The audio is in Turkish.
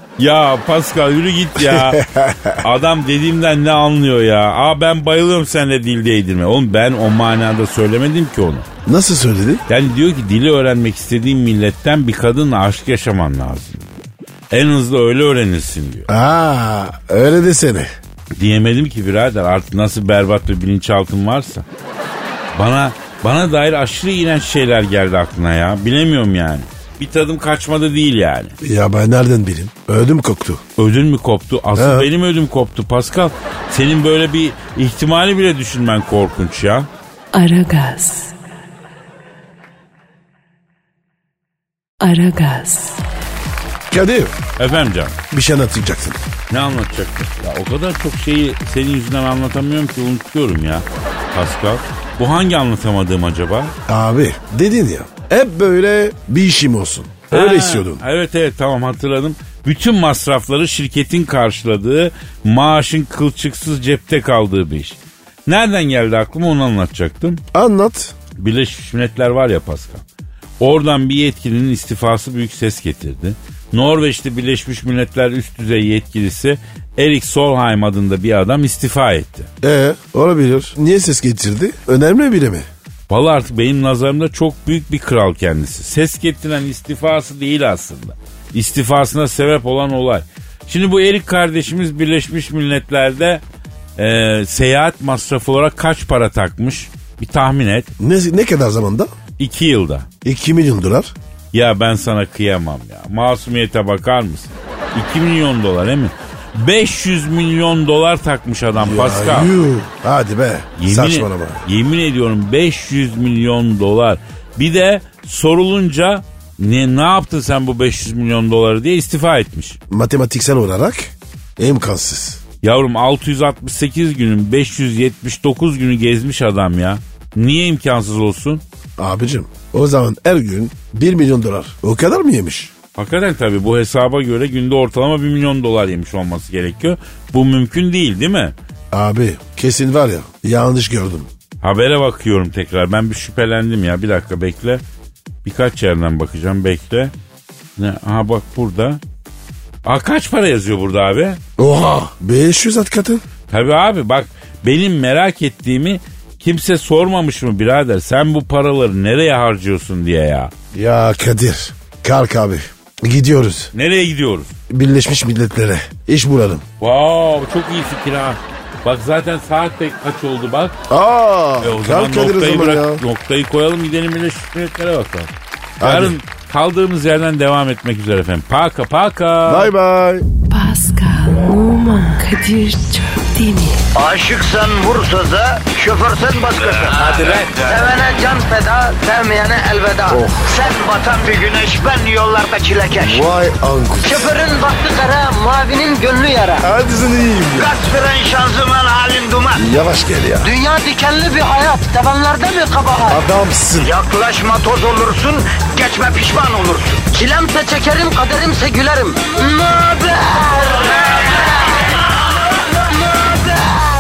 Ya Pascal yürü git ya. Adam dediğimden ne anlıyor ya? Aa ben bayılıyorum seninle dil değdirme. Oğlum ben o manada söylemedim ki onu. Nasıl söyledin? Yani diyor ki dili öğrenmek istediğin milletten bir kadınla aşk yaşaman lazım. En hızlı öyle öğrenirsin diyor. Aa öyle desene. Diyemedim ki birader artık nasıl berbat bir bilinçaltın varsa. Bana bana dair aşırı iğrenç şeyler geldi aklına ya. Bilemiyorum yani. Bir tadım kaçmadı değil yani. Ya ben nereden bileyim? Ödüm koktu. Ödün mü koptu? Asıl Evet. benim ödüm koptu Pascal. Senin böyle bir ihtimali bile düşünmen korkunç ya. Aragaz. Aragaz. Kadir Efendim canım bir şey anlatacaksın. ne anlatacaktım? Ya o kadar çok şeyi senin yüzünden anlatamıyorum ki unutuyorum ya Pascal. Bu hangi anlatamadığım acaba? Abi dedin ya hep böyle bir işim olsun. Öyle Ha, istiyordun. Evet evet tamam hatırladım. Bütün masrafları şirketin karşıladığı, maaşın kılçıksız cepte kaldığı bir iş. Nereden geldi aklıma onu anlatacaktım. Anlat. Birleşmiş Milletler var ya Pascal. Oradan bir yetkilinin istifası büyük ses getirdi. Norveçli Birleşmiş Milletler üst düzey yetkilisi Erik Solheim adında bir adam istifa etti. Ee, olabilir. Niye ses getirdi? Önemli biri mi? Vallahi artık benim nazarımda çok büyük bir kral kendisi. Ses getiren istifası değil aslında. İstifasına sebep olan olay. Şimdi bu Erik kardeşimiz Birleşmiş Milletler'de e, seyahat masrafı olarak kaç para takmış? Bir tahmin et. Ne, ne kadar zamanda? 2 yılda. 2 milyon dolar. Ya ben sana kıyamam ya. Masumiyete bakar mısın? 2 milyon dolar değil mi? 500 milyon dolar takmış adam Pascal. yuh. Hadi be. Yemin, e- Saçmalama. yemin ediyorum 500 milyon dolar. Bir de sorulunca ne ne yaptın sen bu 500 milyon doları diye istifa etmiş. Matematiksel olarak imkansız. Yavrum 668 günün 579 günü gezmiş adam ya. Niye imkansız olsun? Abicim o zaman her gün 1 milyon dolar. O kadar mı yemiş? Hakikaten tabii bu hesaba göre günde ortalama 1 milyon dolar yemiş olması gerekiyor. Bu mümkün değil değil mi? Abi kesin var ya yanlış gördüm. Habere bakıyorum tekrar. Ben bir şüphelendim ya. Bir dakika bekle. Birkaç yerden bakacağım. Bekle. Ne? Aha bak burada. Aa kaç para yazıyor burada abi? Oha 500 at katı. Tabii abi bak benim merak ettiğimi kimse sormamış mı birader? Sen bu paraları nereye harcıyorsun diye ya. Ya Kadir kalk abi gidiyoruz Nereye gidiyoruz? Birleşmiş Milletler'e iş bulalım. Vav çok iyi fikir ha. Bak zaten saat de kaç oldu bak. Aa E o zaman kalk Kadir o noktayı zaman ya. bırak, noktayı koyalım gidelim Birleşmiş Milletler'e bakalım. Yarın kaldığımız yerden devam etmek üzere efendim. Paka paka. Bay bay. Pascal, Oman, Kadir çok değil mi? Aşıksan vursa da, şoförsen başkasın. Hadi Sevene can feda, sevmeyene elveda. Sen batan bir güneş, ben yollarda çilekeş. Vay anku. Şoförün baktı kara, mavinin gönlü yara. Hadi sen iyiyim ya. Kasperen şanzıman halin duman. Yavaş gel ya. Dünya dikenli bir hayat, sevenlerde mi kabahar? Adamsın. Yaklaşma toz olursun, geçme pişman olursun. Çilemse çekerim, kaderimse gülerim. Möber!